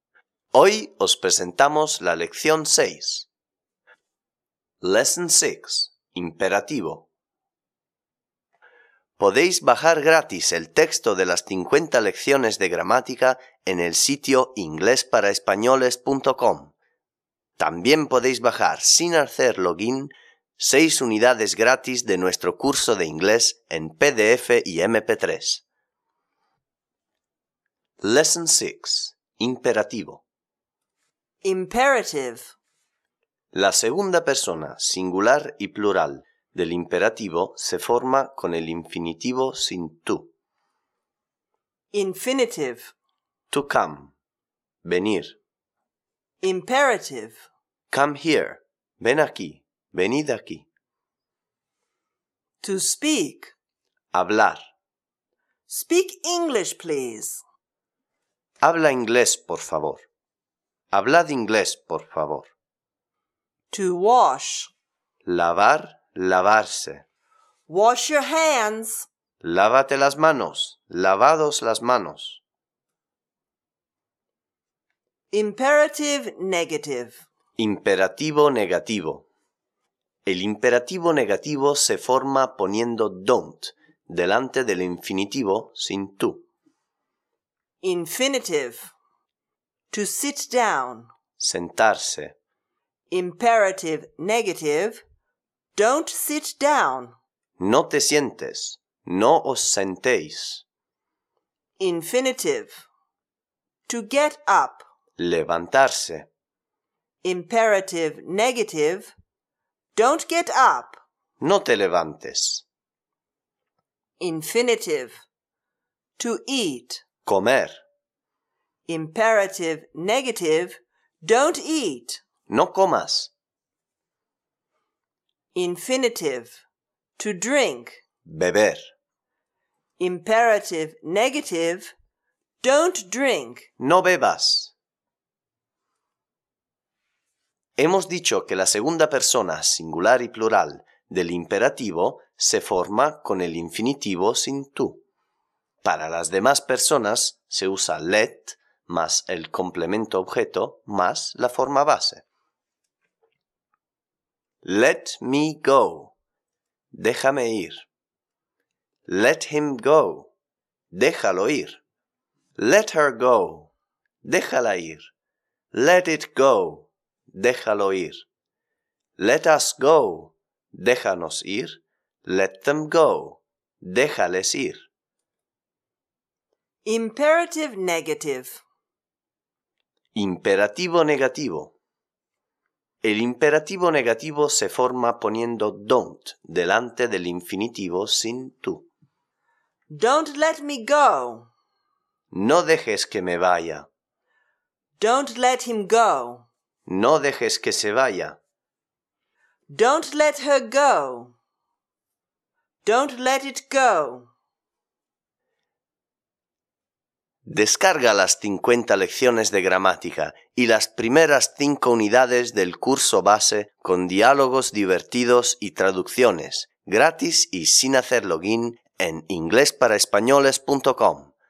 Hoy os presentamos la lección 6. Lesson 6. Imperativo. Podéis bajar gratis el texto de las 50 lecciones de gramática en el sitio inglesparaespañoles.com. También podéis bajar sin hacer login seis unidades gratis de nuestro curso de inglés en PDF y MP3. Lesson 6. Imperativo. Imperative. La segunda persona, singular y plural, del imperativo se forma con el infinitivo sin tú. Infinitive. To come. Venir. Imperative. Come here. Ven aquí. Venid aquí. To speak. Hablar. Speak English, please. Habla inglés, por favor. Hablad inglés, por favor. To wash. Lavar, lavarse. Wash your hands. Lávate las manos. Lavados las manos. Imperative negative. Imperativo negativo. El imperativo negativo se forma poniendo don't delante del infinitivo sin tú. Infinitive. To sit down. Sentarse. Imperative negative. Don't sit down. No te sientes. No os sentéis. Infinitive. To get up. Levantarse. Imperative negative. Don't get up. No te levantes. Infinitive. To eat. Comer. Imperative negative. Don't eat. No comas. Infinitive. To drink. Beber. Imperative negative. Don't drink. No bebas. Hemos dicho que la segunda persona singular y plural del imperativo se forma con el infinitivo sin tú. Para las demás personas se usa let más el complemento objeto más la forma base. Let me go. Déjame ir. Let him go. Déjalo ir. Let her go. Déjala ir. Let it go déjalo ir. Let us go, déjanos ir. Let them go, déjales ir. Imperative negative. Imperativo negativo. El imperativo negativo se forma poniendo don't delante del infinitivo sin tú. Don't let me go. No dejes que me vaya. Don't let him go. No dejes que se vaya. Don't let her go. Don't let it go. Descarga las 50 lecciones de gramática y las primeras 5 unidades del curso base con diálogos divertidos y traducciones, gratis y sin hacer login en inglesparaespañoles.com.